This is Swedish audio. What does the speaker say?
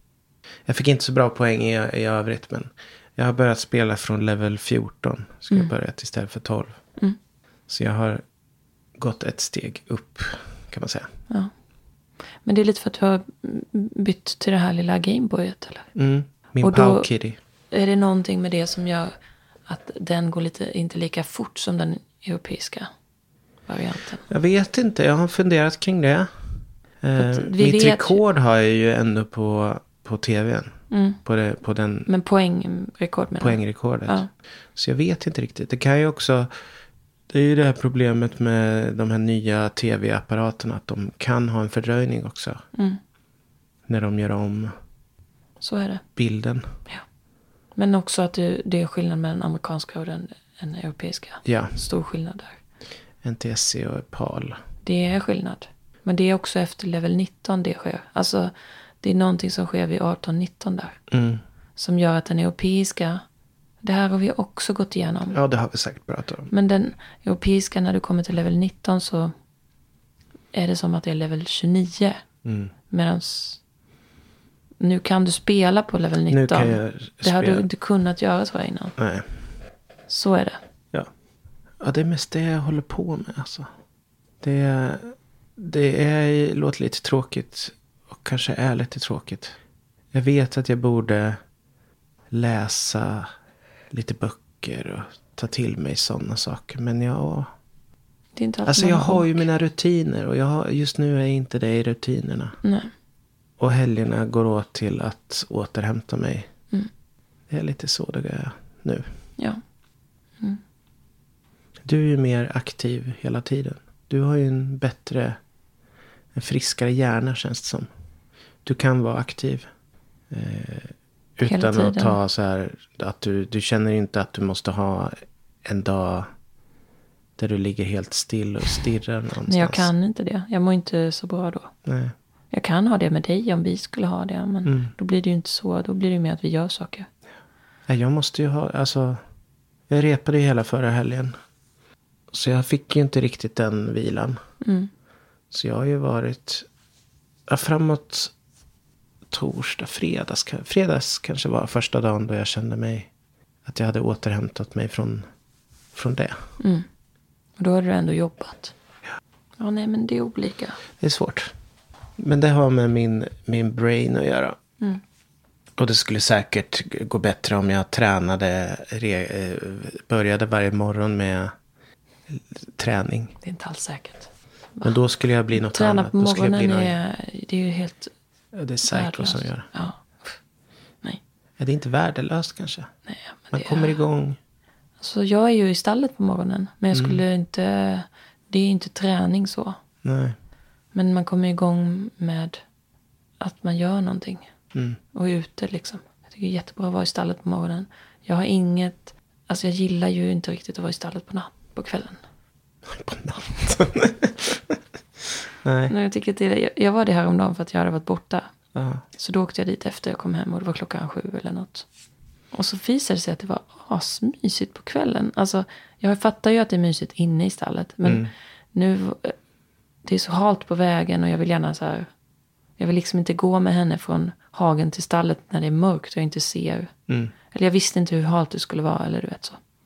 Jag fick inte så bra poäng i, i övrigt, men jag har börjat spela från level 14. Ska Mm. jag börja till istället för 12. Så jag har gått ett steg upp, kan man säga. Men det är lite för att du har bytt till det här lilla Gameboyet eller? Mm. Min Och då- Pow Kitty. Är det någonting med det som gör att den går lite, inte lika fort som den europeiska varianten? Jag vet inte, jag har funderat kring det. Eh, Att vi vet mitt ju- rekord har jag ju ändå på, på tvn. Mm. På, det, på den Men poängrekord menar jag. poängrekordet. Ja. Så jag vet inte riktigt. Det kan ju också... Det är ju det här problemet med de här nya tv-apparaterna. Att de kan ha en fördröjning också. Mm. När de gör om Så är det. bilden. Men också att det, det är skillnad mellan den amerikanska och den, den europeiska. Ja, Stor skillnad där. NTSC och PAL. Det är skillnad. Men det är också efter level 19 det sker. Alltså det är någonting som sker vid 18-19 där. Mm. Som gör att den europeiska, det här har vi också gått igenom. Ja, det har vi säkert pratat om. Men den europeiska när du kommer till level 19 så är det som att det är level 29. Mm. Medan nu kan du spela på level 19. Nu kan jag Det har du spela. inte kunnat göra tror jag innan. Nej. Så är det. Ja. ja, det är mest det jag håller på med alltså. Det, det är, låter lite tråkigt och kanske är lite tråkigt. Jag vet att jag borde läsa lite böcker och ta till mig sådana saker. Men jag, det är inte alltid alltså man jag har ju mina rutiner och jag, har- just nu är inte det i rutinerna. Nej. Och helgerna går åt till att återhämta mig. Det är lite så det är nu. Ja. Du är ju mer aktiv hela tiden. Du har ju en bättre, en friskare hjärna känns det som. Du kan vara aktiv. Eh, Hela utan att tiden. ta så här, att du, du känner inte att du måste ha en dag där du ligger helt still och stirrar någonstans. Men jag kan inte det. Jag mår inte så bra då. Nej. Jag kan ha det med dig om vi skulle ha det. Men Mm. då blir det ju inte så. Då blir det ju mer att vi gör saker. Nej, jag måste ju ha, alltså. Jag repade ju hela förra helgen. Så jag fick ju inte riktigt den vilan. Så jag har ju varit, ja, framåt torsdag, fredags, ka- fredags kanske var första dagen då jag kände mig, att jag hade återhämtat mig från, från det. Och då har du ändå jobbat. Ja, nej men det är olika. Det är svårt. Men det har med min, min brain att göra. Mm. Och det skulle säkert g- gå bättre om jag tränade, re, eh, började varje morgon med träning. Det är inte alls säkert. Men då skulle jag bli något Träna annat. på Då skulle jag bli morgonen någon- är, det är ju helt Ja, Det är psycho som värdelöst. gör det. Ja. Pff, Nej, Ja, det är inte värdelöst kanske. nej. Men Man det kommer är... igång. Så jag är ju i stallet på morgonen. Men jag Mm. skulle inte... Det är inte träning så. Nej. Men man kommer igång med att man gör någonting. Mm. Och är ute liksom. Jag tycker det är jättebra att vara i stallet på morgonen. Jag har inget... Alltså jag gillar ju inte riktigt att vara i stallet på, natt, på kvällen. På natten. Nej. Nej, jag, tycker att det, jag, jag var det här om dagen för att jag hade varit borta. Ja. Så då åkte jag dit efter jag kom hem och det var klockan sju eller något. Och så visade det sig att det var asmysigt på kvällen. Alltså, jag fattar ju att det är mysigt inne i stallet. Men nu, eh, det är så halt på vägen och jag vill gärna så här. Jag vill liksom inte gå med henne från hagen till stallet när det är mörkt och jag inte ser. Eller jag visste inte hur halt det skulle vara eller du vet så.